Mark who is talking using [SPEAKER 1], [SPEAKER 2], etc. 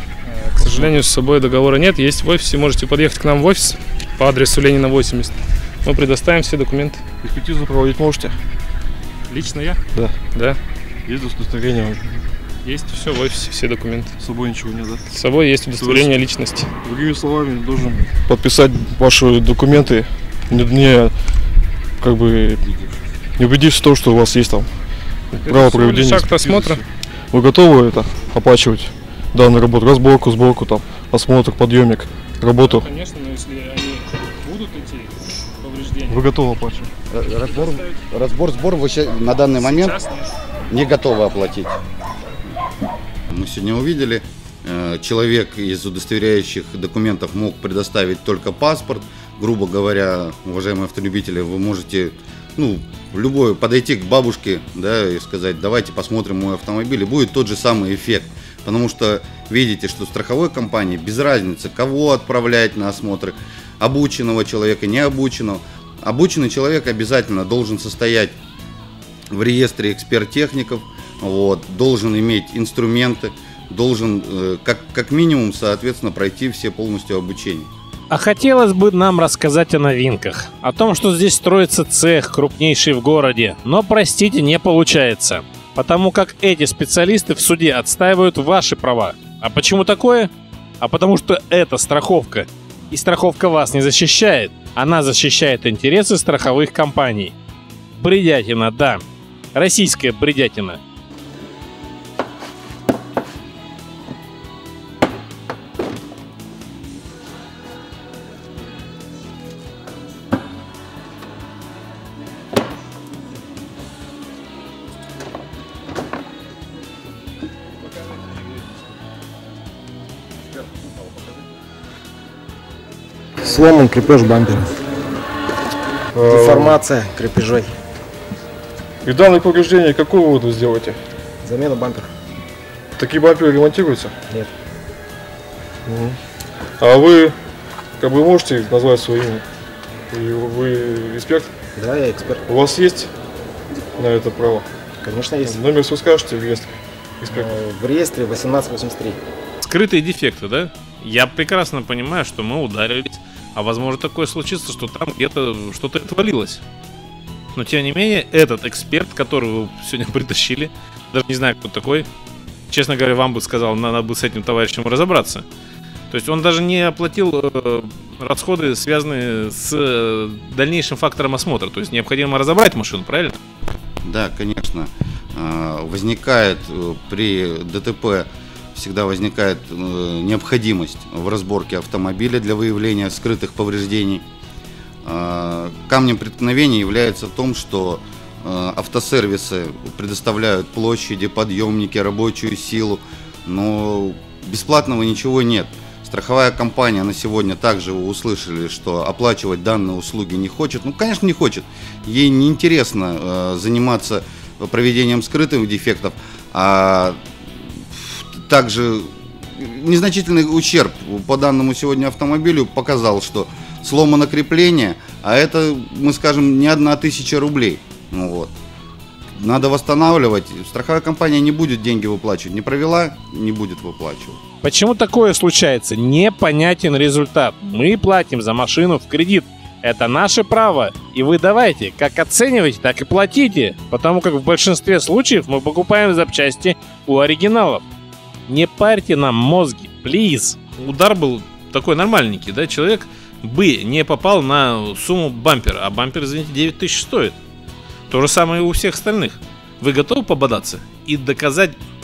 [SPEAKER 1] Э, К сожалению, с собой договора нет. Есть в офисе. Можете подъехать к нам в офис по адресу Ленина 80. Мы предоставим все документы.
[SPEAKER 2] Экспертизу проводить можете?
[SPEAKER 1] Лично я?
[SPEAKER 2] Да.
[SPEAKER 1] Да.
[SPEAKER 2] Есть удостоверение,
[SPEAKER 1] Есть все в офисе, все документы.
[SPEAKER 2] с собой ничего нет, да?
[SPEAKER 1] С собой есть удостоверение личности.
[SPEAKER 2] Другими словами, должен подписать ваши документы, не, не, как бы не убедившись в том, что у вас есть там право
[SPEAKER 1] всего лишь
[SPEAKER 2] проведения.
[SPEAKER 1] акт осмотра.
[SPEAKER 2] Вы готовы это оплачивать данную работу? Разборку, сборку, там, осмотр, подъемник, работу.
[SPEAKER 1] Конечно, но если они будут идти повреждения.
[SPEAKER 2] Вы готовы оплачивать?
[SPEAKER 3] Разбор, разбор сбор вы на данный момент
[SPEAKER 1] Сейчас
[SPEAKER 3] не готовы оплатить. Мы сегодня увидели, э, человек из удостоверяющих документов мог предоставить только паспорт. Грубо говоря, уважаемые автолюбители, вы можете ну, любой подойти к бабушке да, и сказать, давайте посмотрим мой автомобиль, и будет тот же самый эффект. Потому что видите, что страховой компании без разницы, кого отправлять на осмотры, обученного человека, необученного. Обученный человек обязательно должен состоять в реестре эксперт-техников, вот, должен иметь инструменты, должен э, как, как минимум, соответственно, пройти все полностью обучение.
[SPEAKER 4] А хотелось бы нам рассказать о новинках. О том, что здесь строится цех, крупнейший в городе. Но, простите, не получается. Потому как эти специалисты в суде отстаивают ваши права. А почему такое? А потому что это страховка. И страховка вас не защищает. Она защищает интересы страховых компаний. Бредятина, да. Российская бредятина.
[SPEAKER 5] Сломан крепеж бампера. Деформация крепежей.
[SPEAKER 2] И данное повреждение какой вывод вы сделаете?
[SPEAKER 5] Замена бампера.
[SPEAKER 2] Такие бамперы ремонтируются?
[SPEAKER 5] Нет.
[SPEAKER 2] Мгм. А вы как бы можете назвать свое имя? И Вы эксперт?
[SPEAKER 5] Да, я эксперт.
[SPEAKER 2] У вас есть на это право?
[SPEAKER 5] Конечно, есть.
[SPEAKER 2] Номер свой скажете в реестр инспектора?
[SPEAKER 5] Э, В реестре 1883.
[SPEAKER 4] Скрытые дефекты, да? Я прекрасно понимаю, что мы ударились, а возможно такое случится, что там где-то что-то отвалилось. Но тем не менее, этот эксперт, которого вы сегодня притащили, даже не знаю, кто такой, честно говоря, вам бы сказал, надо бы с этим товарищем разобраться. То есть он даже не оплатил э, расходы, связанные с э, дальнейшим фактором осмотра. То есть необходимо разобрать машину, правильно?
[SPEAKER 3] Да, конечно. А, Возникает э, при ДТП всегда возникает э, необходимость в разборке автомобиля для выявления скрытых повреждений. А, Камнем преткновения является в том, что э, автосервисы предоставляют площади, подъемники, рабочую силу, но бесплатного ничего нет. Страховая компания на сегодня также вы услышали, что оплачивать данные услуги не хочет. Ну, конечно, не хочет. Ей неинтересно э, заниматься проведением скрытых дефектов, а также незначительный ущерб по данному сегодня автомобилю показал, что сломано крепление, а это, мы скажем, не одна тысяча рублей. Ну вот. Надо восстанавливать. Страховая компания не будет деньги выплачивать. Не провела, не будет выплачивать.
[SPEAKER 4] Почему такое случается? Непонятен результат. Мы платим за машину в кредит. Это наше право. И вы давайте, как оцениваете, так и платите. Потому как в большинстве случаев мы покупаем запчасти у оригиналов. Не парьте нам мозги, плиз. Удар был такой нормальненький, да? Человек бы не попал на сумму бампера. А бампер, извините, 9 тысяч стоит. То же самое и у всех остальных. Вы готовы пободаться и доказать